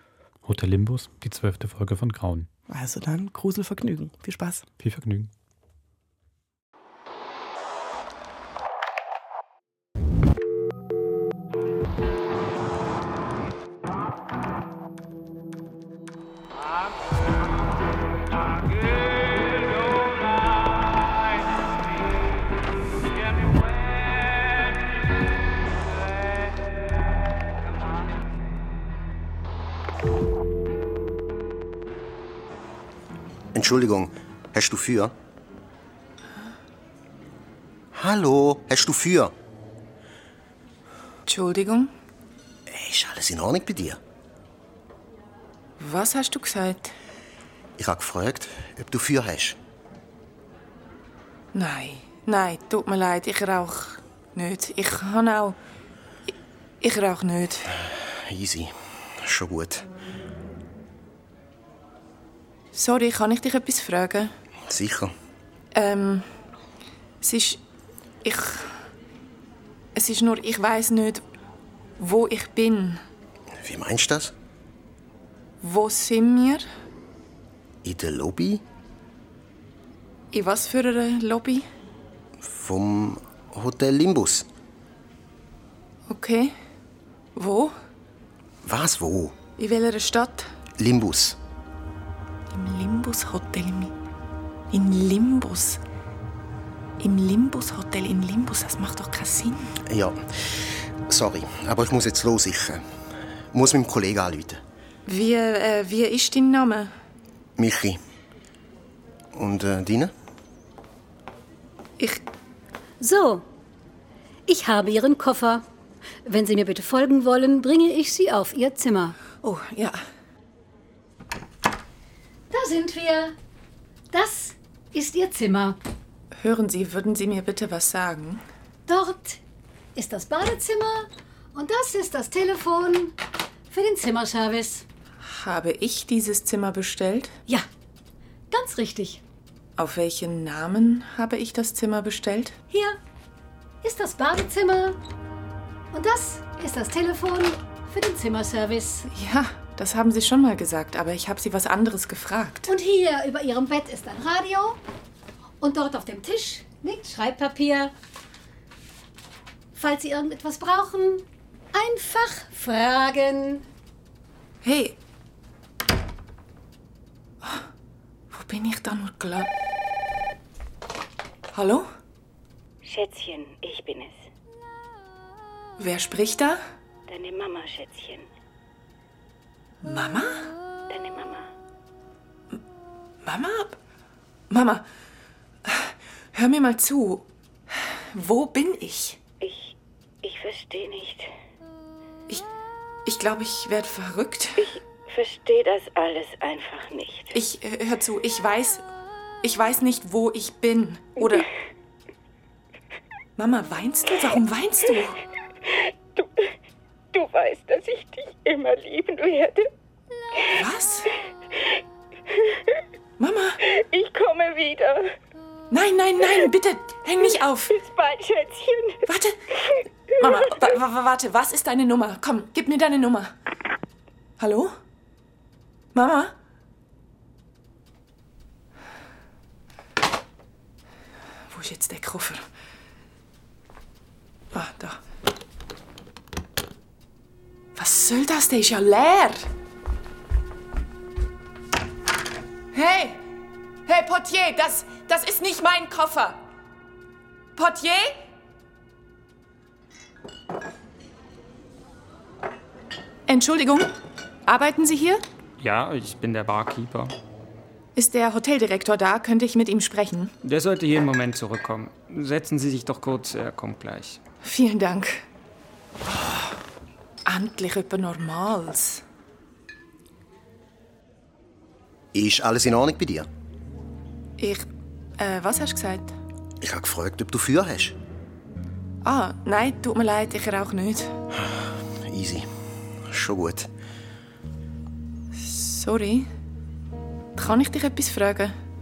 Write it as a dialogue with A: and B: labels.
A: Hotel Limbus, die zwölfte Folge von Grauen.
B: Also dann Gruselvergnügen. Viel Spaß.
A: Viel Vergnügen.
C: Entschuldigung, Herr Stufür? Hallo, Herr Stufür.
D: Entschuldigung,
C: Ist alles in Ordnung bei dir?
D: was hast du gesagt?
C: Ich habe gefragt, ob du Feuer hast.
D: Nein, nein, tut mir leid, ich rauche nicht. Ich kann auch. Ich, ich rauche nicht.
C: Easy. Schon gut.
D: Sorry, kann ich dich etwas fragen?
C: Sicher.
D: Ähm, es ist. Ich. Es ist nur, ich weiß nicht, wo ich bin.
C: Wie meinst du das?
D: Wo sind wir?
C: In der Lobby
D: In was für einer Lobby?
C: vom Hotel Limbus.
D: Okay. Wo?
C: Was wo?
D: In welcher Stadt?
C: Limbus.
D: Im Limbus Hotel im- in Limbus. Im Limbus Hotel in Limbus, das macht doch keinen Sinn.
C: Ja. Sorry, aber ich muss jetzt los. Ich äh, muss meinem Kollegen anrufen.
D: Wie, äh, wie ist dein Name?
C: Michi. Und äh, deine?
D: Ich.
E: So, ich habe Ihren Koffer. Wenn Sie mir bitte folgen wollen, bringe ich Sie auf Ihr Zimmer.
D: Oh, ja.
E: Da sind wir. Das ist Ihr Zimmer.
D: Hören Sie, würden Sie mir bitte was sagen?
E: Dort ist das Badezimmer und das ist das Telefon für den Zimmerservice.
D: Habe ich dieses Zimmer bestellt?
E: Ja, ganz richtig.
D: Auf welchen Namen habe ich das Zimmer bestellt?
E: Hier ist das Badezimmer und das ist das Telefon für den Zimmerservice.
D: Ja, das haben Sie schon mal gesagt, aber ich habe Sie was anderes gefragt.
E: Und hier über Ihrem Bett ist ein Radio. Und dort auf dem Tisch liegt Schreibpapier. Falls Sie irgendetwas brauchen, einfach fragen.
D: Hey! Oh, Wo bin ich da nur gelandet? Hallo?
F: Schätzchen, ich bin es.
D: Wer spricht da?
F: Deine Mama, Schätzchen.
D: Mama?
F: Deine Mama.
D: Mama? Mama, hör mir mal zu. Wo bin ich?
F: Ich. Ich verstehe nicht.
D: Ich, ich glaube, ich werde verrückt.
F: Ich verstehe das alles einfach nicht.
D: Ich, äh, hör zu, ich weiß, ich weiß nicht, wo ich bin. Oder... Mama, weinst du? Warum weinst du?
F: Du. Du weißt, dass ich dich immer lieben werde.
D: Was? Mama,
F: Ich komme wieder.
D: nein, nein, nein, bitte, häng nicht auf.
F: Bis bald, Schätzchen.
D: Warte. Mama, wa wa warte, was ist deine Nummer? Komm, gib mir deine Nummer. Hallo? Mama? Wo ist jetzt der Koffer? Ah, da. Was soll das? Der ist ja leer. Hey! Hey, Portier, das, das ist nicht mein Koffer. Portier? Entschuldigung, arbeiten Sie hier?
G: Ja, ich bin der Barkeeper.
D: Ist der Hoteldirektor da? Könnte ich mit ihm sprechen?
G: Der sollte hier im Moment zurückkommen. Setzen Sie sich doch kurz, er kommt gleich.
D: Vielen Dank. Ah, Endlich etwas Normales.
C: Ist alles in Ordnung bei dir?
D: Ich. Äh, was hast du gesagt?
C: Ich habe gefragt, ob du Feuer hast.
D: Ah, nein, tut mir leid, ich rauche nicht.
C: Easy. Schon gut.
D: Sorry. Kann ich dich etwas fragen?